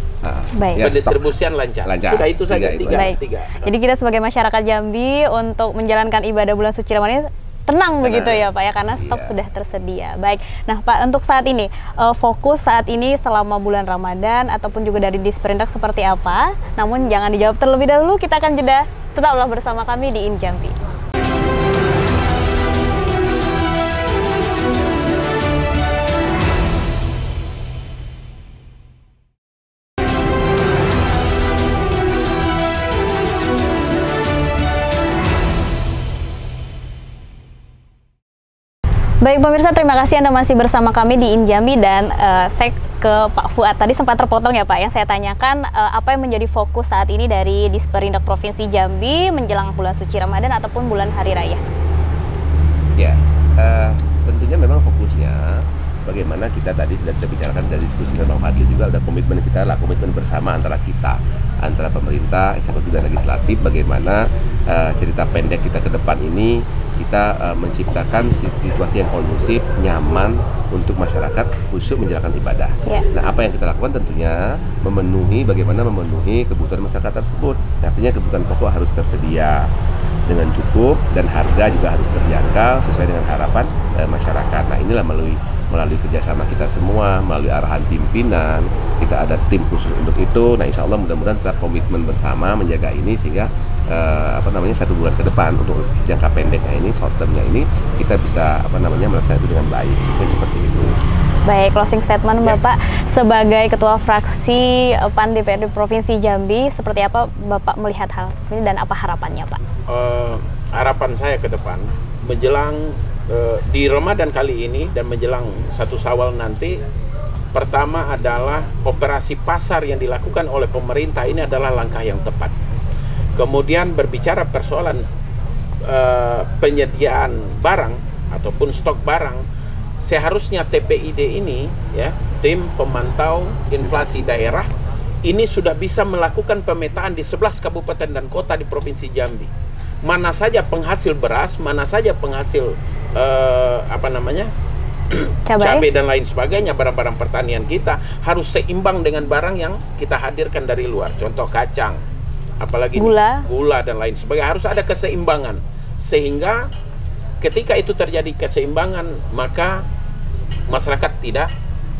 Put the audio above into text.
Baik. Ya, Pendistribusian lancar. lancar. Sudah itu saja tiga, tiga. Baik. tiga. Jadi kita sebagai masyarakat Jambi untuk menjalankan ibadah bulan suci Ramadan tenang begitu ya Pak ya karena stok iya. sudah tersedia. Baik. Nah Pak untuk saat ini uh, fokus saat ini selama bulan Ramadan ataupun juga dari Disperindak seperti apa? Namun jangan dijawab terlebih dahulu. Kita akan jeda. Tetaplah bersama kami di Injambi. Baik pemirsa, terima kasih Anda masih bersama kami di Injami dan uh, saya ke Pak Fuad tadi sempat terpotong ya Pak yang saya tanyakan uh, apa yang menjadi fokus saat ini dari Disperindak Provinsi Jambi menjelang bulan suci Ramadan ataupun bulan Hari Raya. Ya, uh, tentunya memang fokusnya bagaimana kita tadi sudah kita bicarakan dari diskusi dengan Bang Fadli juga ada komitmen kita lah komitmen bersama antara kita antara pemerintah, eksekutif dan legislatif bagaimana uh, cerita pendek kita ke depan ini kita uh, menciptakan situasi yang kondusif, nyaman untuk masyarakat khusus menjalankan ibadah. Yeah. Nah, apa yang kita lakukan tentunya memenuhi bagaimana memenuhi kebutuhan masyarakat tersebut. Artinya kebutuhan pokok harus tersedia dengan cukup dan harga juga harus terjangkau sesuai dengan harapan uh, masyarakat. Nah, inilah melalui melalui kerjasama kita semua, melalui arahan pimpinan, kita ada tim khusus untuk itu. Nah, insya Allah mudah-mudahan kita komitmen bersama menjaga ini sehingga uh, apa namanya satu bulan ke depan untuk jangka pendeknya ini, short termnya ini kita bisa apa namanya melaksanakan itu dengan baik. Mungkin seperti itu. Baik, closing statement ya. Bapak sebagai Ketua Fraksi eh, PAN DPRD Provinsi Jambi, seperti apa Bapak melihat hal ini dan apa harapannya Pak? Uh, harapan saya ke depan menjelang uh, di Ramadan kali ini dan menjelang satu Sawal nanti pertama adalah operasi pasar yang dilakukan oleh pemerintah ini adalah langkah yang tepat. Kemudian berbicara persoalan uh, penyediaan barang ataupun stok barang, seharusnya TPID ini ya, tim pemantau inflasi daerah ini sudah bisa melakukan pemetaan di 11 kabupaten dan kota di Provinsi Jambi. Mana saja penghasil beras, mana saja penghasil uh, apa namanya cabai. cabai dan lain sebagainya barang-barang pertanian kita harus seimbang dengan barang yang kita hadirkan dari luar. Contoh kacang apalagi gula. nih, gula dan lain sebagainya. Harus ada keseimbangan. Sehingga ketika itu terjadi keseimbangan maka masyarakat tidak